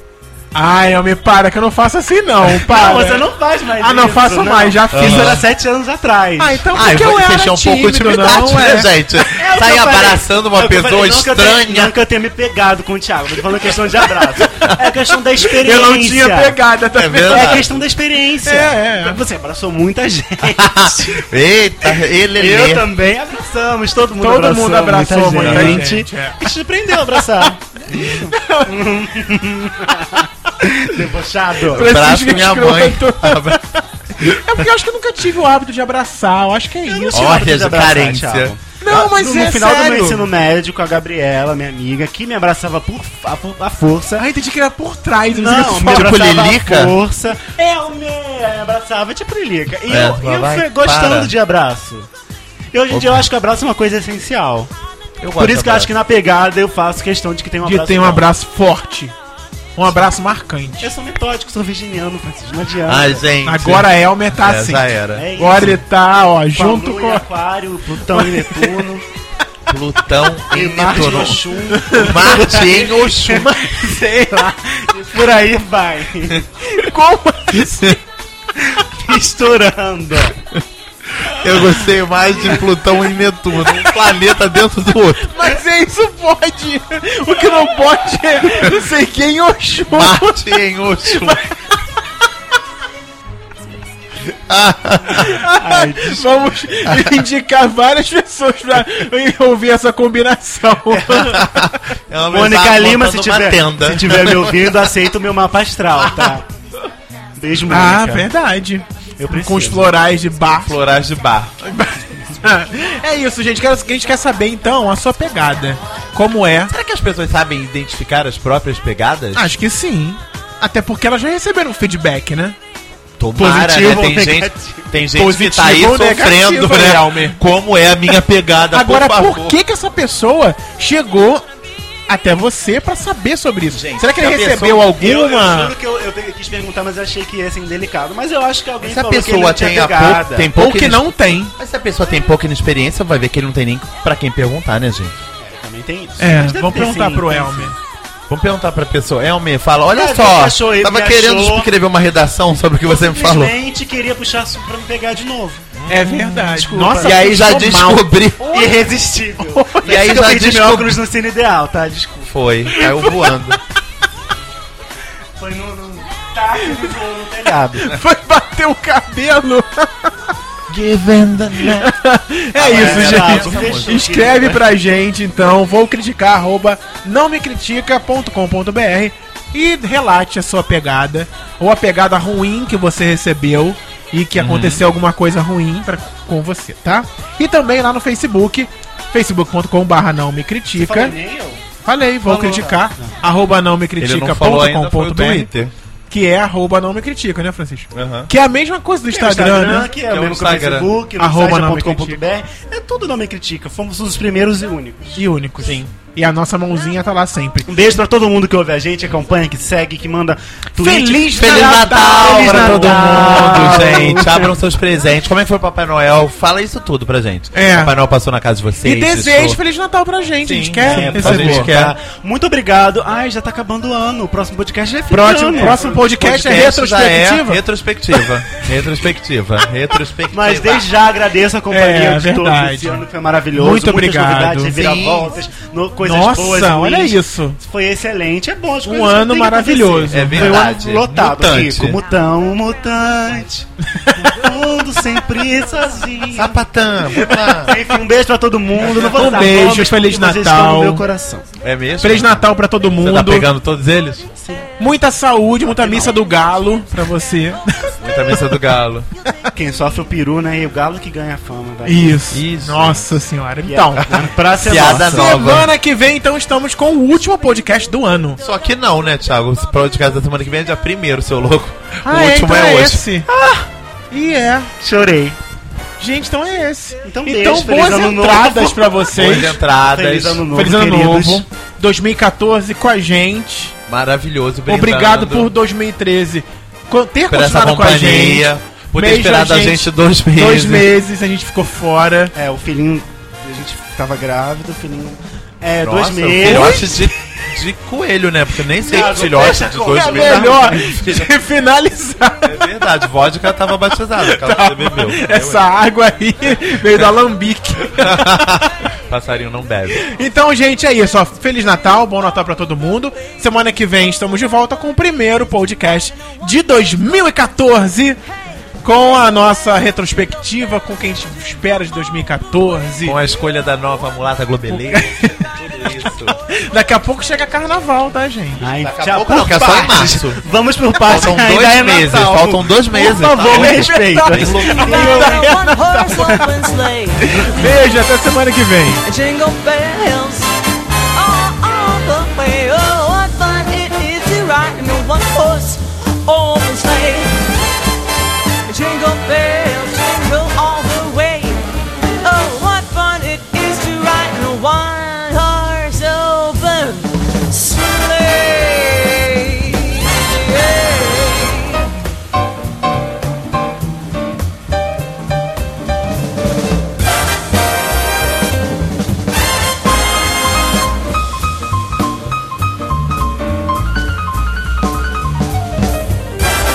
Ai, Elmer, para que eu não faço assim não, para. Não, você não faz mais Ah, não isso, faço mais, já fiz. Isso era sete anos atrás. Ah, então Ah, eu porque vou eu era fechar um pouco de tímido, intimidade, não é? né, gente? É o que Sai eu falei. abraçando uma É o que eu pessoa falei, não que eu tenha- estranha. Não que eu tenha me pegado com o Thiago, eu tô falando questão de abraço. É questão da experiência. Eu não tinha pegada É também. verdade. É a questão da experiência. É, é, é. Você abraçou muita gente. Eita, ele Eu também abraçamos, todo mundo Todo abraçou. mundo abraçou muita gente, é. A gente aprendeu a abraçar. Debochado. Abraço Francisco minha mãe. escroto. Abra- É porque eu acho que eu nunca tive o hábito de abraçar, eu acho que é isso. tinha Olha, hábito de abraçar, carência. Thiago. Não, mas no, é no final do sério. meu ensino médio com a Gabriela, minha amiga, que me abraçava por a, força. Ah, entendi que era por trás. eu pensei que Não, me fala- tipo abraçava Lilica? à força. Eu me abraçava tipo Lilica. E É, eu, vai, eu vai, fui gostando para. de abraço. E hoje em dia eu acho que abraço é uma coisa essencial. Eu Por isso que eu acho que na pegada eu faço questão de que tem um abraço. de ter um bom. abraço forte. Um abraço marcante. Eu sou metódico, sou virginiano, Francisco, não adianta. Ai, gente. Agora Elmer tá Ah, É, assim. já era. É Agora ele tá, ó, Com a Lua junto e com. a- Aquário, Plutão e Netuno, Plutão e e Marte e Netuno. Oxum, Marte em Oxum. sei lá, e por aí vai. Misturando. Eu gostei mais de Plutão e Netuno. Um planeta dentro do outro. Mas é isso, pode! O que não pode é não sei quem Oxum. Marte em Oxum. Ai, Vamos indicar várias pessoas pra ouvir essa combinação. É uma Mônica mensagem Lima, se montando uma tiver, tenda. se tiver me ouvindo, aceita o meu mapa astral, tá? Beijo, Mônica. ah, verdade. Eu preciso. Com os florais de bar. Florais de bar. é isso, gente. Quero- A gente quer saber então a sua pegada. Como é? Será que as pessoas sabem identificar as próprias pegadas? Ah, Acho que sim. Até porque elas já receberam feedback, né? Tomara, positivo né? Tem ou gente, negativo? tem gente que Positivo tá aí ou sofrendo, negativo, né? Elmer? Como é a minha pegada, Agora, por por, favor. que que essa pessoa chegou até você pra saber sobre isso? Gente, Será que ele se a recebeu pessoa- Eu, eu alguma? juro que eu, eu pe- quis perguntar, mas eu achei que ia ser indelicado. Mas eu acho que alguém Se a falou que ele pessoa não tinha tem a pegada. pouco, tem Ou pouco que não tem. Mas se a pessoa tem pouca inexperiência, vai ver que ele não tem nem pra quem perguntar, né, gente? Também tem isso. É, Mas deve vamos ter perguntar sim, pro tem Elmer. sim. Vamos perguntar pra pessoa. Elmer, fala, olha É, só, me achou, ele tava me querendo achou. escrever uma redação sobre o que você me falou. Simplesmente queria puxar assunto pra me pegar de novo. É verdade. desculpa. Nossa, E aí já ficou mal. descobri. Irresistível. E aí Por isso que eu já perdi meu descob- óculos no cine ideal, tá? Desculpa. Foi, caiu voando. Foi no... no... Tá, que voou no telhado. Foi bater o cabelo. Given the night. É mas isso, é gente. verdade, essa música. Escreve pra gente, então. Vou criticar, arroba não me e relate a sua pegada ou a pegada ruim que você recebeu e que aconteceu alguma coisa ruim pra, com você, tá? E também lá no Facebook, facebook.com barra não me Falei, critica. nem eu. Falei, vou Falou. criticar, arroba não me Ele não falou ainda, foi o critica.com.br, Twitter. que é arroba não me critica, né, Francisco? Aham. Que é a mesma coisa do Instagram, né? que é É o o mesmo que o Instagram. Facebook, no Arroba site não me ponto com critica. ponto br. É tudo não me critica. Fomos os primeiros e únicos. E únicos. Sim. E a nossa mãozinha tá lá sempre. Um beijo pra todo mundo que ouve a gente, acompanha, que segue, que manda tweet. Feliz Feliz Natal Natal Feliz pra todo Natal. mundo, gente. Abram seus presentes. Como é que foi o Papai Noel? Fala isso tudo pra gente. É. Papai Noel passou na casa de vocês. E desejo deixou- Feliz Natal pra gente. a gente Sim, quer é, pra receber. gente quer. Tá? Muito obrigado. Ai, já tá acabando o ano. O próximo podcast já é fim de Próximo, ano. próximo podcast, é já retrospectiva. É retrospectiva. retrospectiva. Retrospectiva. Mas desde já agradeço a companhia É, de todos. verdade. Esse ano foi maravilhoso. Muito obrigado. Muitas novidades, reviravoltas, no- coisas Nossa, boas. olha ruins. isso. Foi excelente. É bom. As Um ano maravilhoso. É Foi um verdade. ano lotado, Mutante. Kiko. Mutão, mutante. No fundo, sempre sozinho. Sapatão. vamos lá. Enfim, um beijo pra todo mundo. Não vou Um dar beijo, nomes, Feliz porque vocês Natal. estão no meu coração. É mesmo? Feliz Natal pra todo Você tá mundo. pegando todos eles? muita saúde, muita missa do galo pra você. Muita missa do galo. Quem sofre o peru, né? E o galo que ganha a fama, vai. Isso. Isso. Nossa senhora. Então, Então, pra ser Piada nossa. nova. semana que vem, então, estamos com o último podcast do ano. Só que não, né, Thiago? Esse podcast da semana que vem é dia primeiro, seu louco. Ah, o último então é, hoje. esse. Ah, e é. Chorei. Gente, então é esse. Então beijo, feliz boas ano novo. entradas pra vocês. Boas entradas. Feliz ano novo, Feliz ano queridos. novo. 2014 com a gente. Maravilhoso. brindando. Obrigado por 2013 co- ter por essa continuado com a gente. companhia. Por ter Beijo esperado a gente, dois meses. Dois meses a gente ficou fora. É, o filhinho. A gente tava grávido, o filhinho. É, Nossa, dois meses. Filhote de, de coelho, né? Porque nem sei Thiago, que filhote fecha de com- dois é meses. melhor de finalizar É verdade, vodka tava batizada, aquela que você bebeu. essa água aí veio do alambique. É, Passarinho não bebe. Então, gente, é isso. Ó. Feliz Natal, bom Natal pra todo mundo. Semana que vem estamos de volta com o primeiro podcast de 2014. Com a nossa retrospectiva, com o que a gente espera de 2014. Com a escolha da nova mulata globeleira. tudo isso. Daqui a pouco chega carnaval, tá, gente? Ai, Daqui a tchau, pouco não, por que é só em partes. março. Vamos por partes. Faltam ainda dois é meses, Natal. faltam dois meses. Por favor, tá? me respeita. Tem loucura. Ainda é Natal. and sleigh. Beijo, até semana que vem. Jingle bells all, all the way. Oh, what fun it is to ride in a one-horse open sleigh. Jingle bells jingle all the way. Oh, what fun it is to ride in a one-horse open sleigh.